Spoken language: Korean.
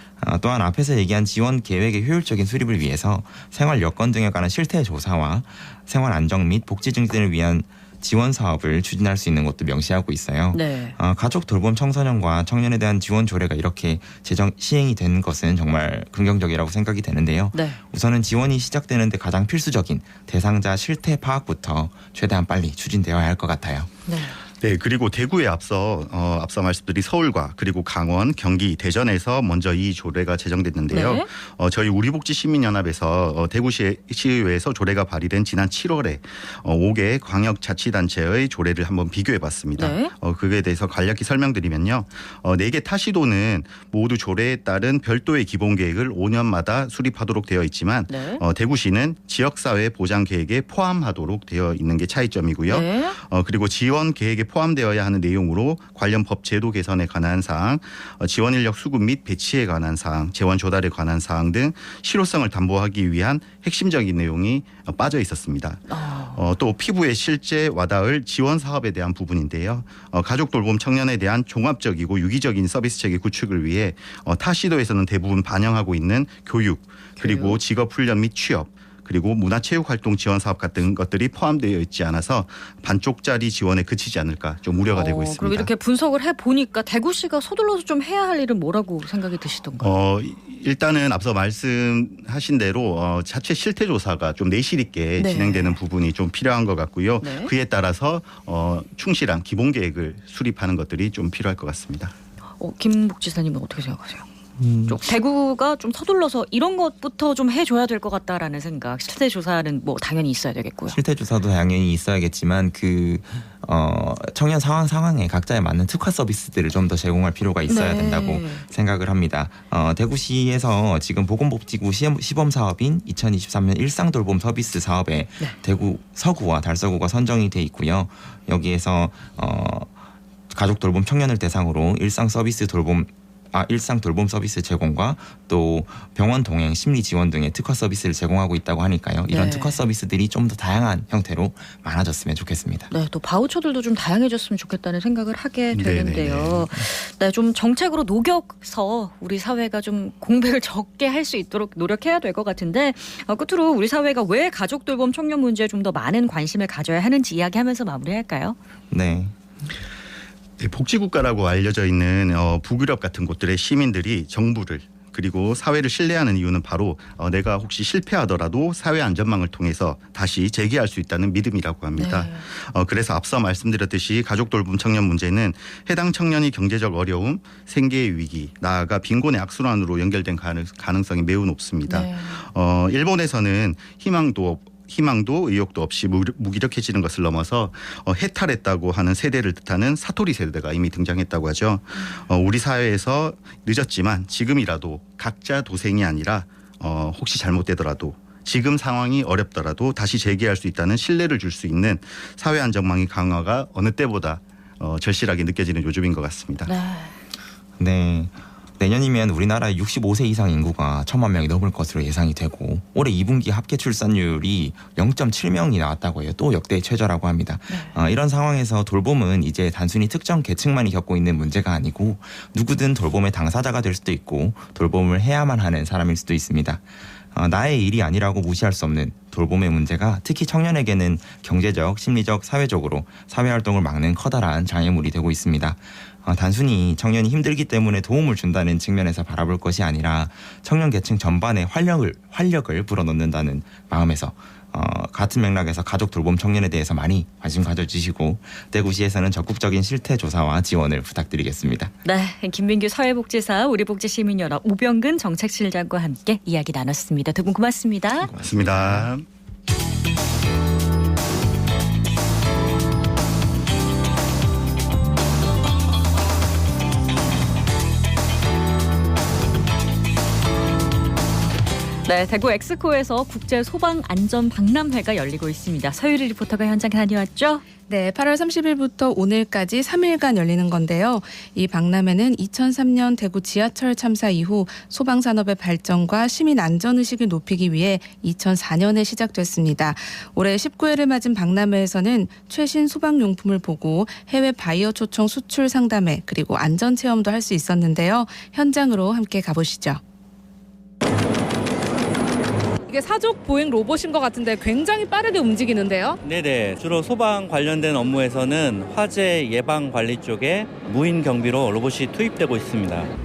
어, 또한 앞에서 얘기한 지원 계획의 효율적인 수립을 위해서 생활 여건 등에 관한 실태 조사와 생활 안정 및 복지 증진을 위한 지원 사업을 추진할 수 있는 것도 명시하고 있어요. 네. 어, 가족 돌봄 청소년과 청년에 대한 지원 조례가 이렇게 제정 시행이 된 것은 정말 긍정적이라고 생각이 되는데요. 네. 우선은 지원이 시작되는데 가장 필수적인 대상자 실태 파악부터 최대한 빨리 추진되어야 할 것 같아요. 네. 네, 그리고 대구에 앞서 어, 앞서 말씀드린 서울과 그리고 강원, 경기, 대전에서 먼저 이 조례가 제정됐는데요. 네. 어, 저희 우리복지 시민연합에서 어, 대구시 시의회에서 조례가 발의된 지난 7월에 어, 5개 광역자치단체의 조례를 한번 비교해봤습니다. 네. 어, 그에 대해서 간략히 설명드리면요. 어, 4개 타시도는 모두 조례에 따른 별도의 기본 계획을 5년마다 수립하도록 되어 있지만 네. 어, 대구시는 지역사회 보장 계획에 포함하도록 되어 있는 게 차이점이고요. 네. 어, 그리고 지원 계획에 포함되어야 하는 내용으로 관련 법 제도 개선에 관한 사항, 어, 지원 인력 수급 및 배치에 관한 사항, 재원 조달에 관한 사항 등 실효성을 담보하기 위한 핵심적인 내용이 어, 빠져 있었습니다. 어. 어, 또 피부에 실제 와닿을 지원 사업에 대한 부분인데요. 어, 가족 돌봄 청년에 대한 종합적이고 유기적인 서비스 체계 구축을 위해 어, 타 시도에서는 대부분 반영하고 있는 교육 그리고. 직업 훈련 및 취업 그리고 문화체육 활동 지원 사업 같은 것들이 포함되어 있지 않아서 반쪽짜리 지원에 그치지 않을까 좀 우려가 되고 어, 있습니다. 그럼 이렇게 분석을 해 보니까 대구시가 서둘러서 좀 해야 할 일은 뭐라고 생각이 드시던가요? 어, 일단은 앞서 말씀하신 대로 어, 자체 실태 조사가 좀 내실 있게 네. 진행되는 부분이 좀 필요한 것 같고요. 네. 그에 따라서 어, 충실한 기본 계획을 수립하는 것들이 좀 필요할 것 같습니다. 어, 김 복지사님은 어떻게 생각하세요? 음, 좀 대구가 좀 서둘러서 이런 것부터 좀 해줘야 될 것 같다라는 생각. 실태 조사는 뭐 당연히 있어야 되겠고요. 실태 조사도 당연히 있어야겠지만 그 어, 청년 상황 상황에 각자에 맞는 특화 서비스들을 좀 더 제공할 필요가 있어야 네. 된다고 생각을 합니다. 어, 대구시에서 지금 보건복지구 시험, 시범 사업인 2023년 일상 돌봄 서비스 사업에 네. 대구 서구와 달서구가 선정이 돼 있고요. 여기에서 어, 가족 돌봄 청년을 대상으로 일상 서비스 돌봄 아, 일상 돌봄 서비스 제공과 또 병원 동행 심리 지원 등의 특화 서비스를 제공하고 있다고 하니까요. 이런 네. 특화 서비스들이 좀 더 다양한 형태로 많아졌으면 좋겠습니다. 네, 또 바우처들도 좀 다양해졌으면 좋겠다는 생각을 하게 네네네. 되는데요. 네, 좀 정책으로 녹여서 우리 사회가 좀 공백을 적게 할 수 있도록 노력해야 될 것 같은데 어, 끝으로 우리 사회가 왜 가족 돌봄 청년 문제에 좀 더 많은 관심을 가져야 하는지 이야기하면서 마무리할까요? 네. 이 복지국가라고 알려져 있는 어, 북유럽 같은 곳들의 시민들이 정부를 그리고 사회를 신뢰하는 이유는 바로 어, 내가 혹시 실패하더라도 사회 안전망을 통해서 다시 재기할 수 있다는 믿음이라고 합니다. 네. 어, 그래서 앞서 말씀드렸듯이 가족 돌봄 청년 문제는 해당 청년이 경제적 어려움, 생계의 위기, 나아가 빈곤의 악순환으로 연결된 가능, 가능성이 매우 높습니다. 네. 어, 일본에서는 희망도 없- 희망도 의욕도 없이 무- 무기력해지는 것을 넘어서 어, 해탈했다고 하는 세대를 뜻하는 사토리 세대가 이미 등장했다고 하죠. 어, 우리 사회에서 늦었지만 지금이라도 각자 도생이 아니라 어, 혹시 잘못되더라도 지금 상황이 어렵더라도 다시 재개할 수 있다는 신뢰를 줄 수 있는 사회 안전망의 강화가 어느 때보다 어, 절실하게 느껴지는 요즘인 것 같습니다. 네. 네. 내년이면 우리나라의 65세 이상 인구가 천만 명이 넘을 것으로 예상이 되고 올해 2분기 합계 출산율이 0.7명이 나왔다고 해요. 또 역대 최저라고 합니다. 어, 이런 상황에서 돌봄은 이제 단순히 특정 계층만이 겪고 있는 문제가 아니고 누구든 돌봄의 당사자가 될 수도 있고 돌봄을 해야만 하는 사람일 수도 있습니다. 어, 나의 일이 아니라고 무시할 수 없는 돌봄의 문제가 특히 청년에게는 경제적, 심리적, 사회적으로 사회활동을 막는 커다란 장애물이 되고 있습니다. 어, 단순히 청년이 힘들기 때문에 도움을 준다는 측면에서 바라볼 것이 아니라 청년 계층 전반에 활력을 활력을 불어넣는다는 마음에서 어, 같은 맥락에서 가족 돌봄 청년에 대해서 많이 관심 가져주시고 대구시에서는 적극적인 실태 조사와 지원을 부탁드리겠습니다. 네, 김민규 사회복지사 우리복지시민연합 우병근 정책실장과 함께 이야기 나눴습니다. 두 분 고맙습니다. 고맙습니다. 네, 대구 엑스코에서 국제 소방 안전 박람회가 열리고 있습니다. 서유리 리포터가 현장에 다녀왔죠. 네, 8월 30일부터 오늘까지 3일간 열리는 건데요. 이 박람회는 2003년 대구 지하철 참사 이후 소방 산업의 발전과 시민 안전 의식을 높이기 위해 2004년에 시작됐습니다. 올해 19회를 맞은 박람회에서는 최신 소방 용품을 보고 해외 바이어 초청 수출 상담회 그리고 안전 체험도 할 수 있었는데요. 현장으로 함께 가보시죠. 이게 사족 보행 로봇인 것 같은데 굉장히 빠르게 움직이는데요. 네네. 주로 소방 관련된 업무에서는 화재 예방 관리 쪽에 무인 경비로 로봇이 투입되고 있습니다.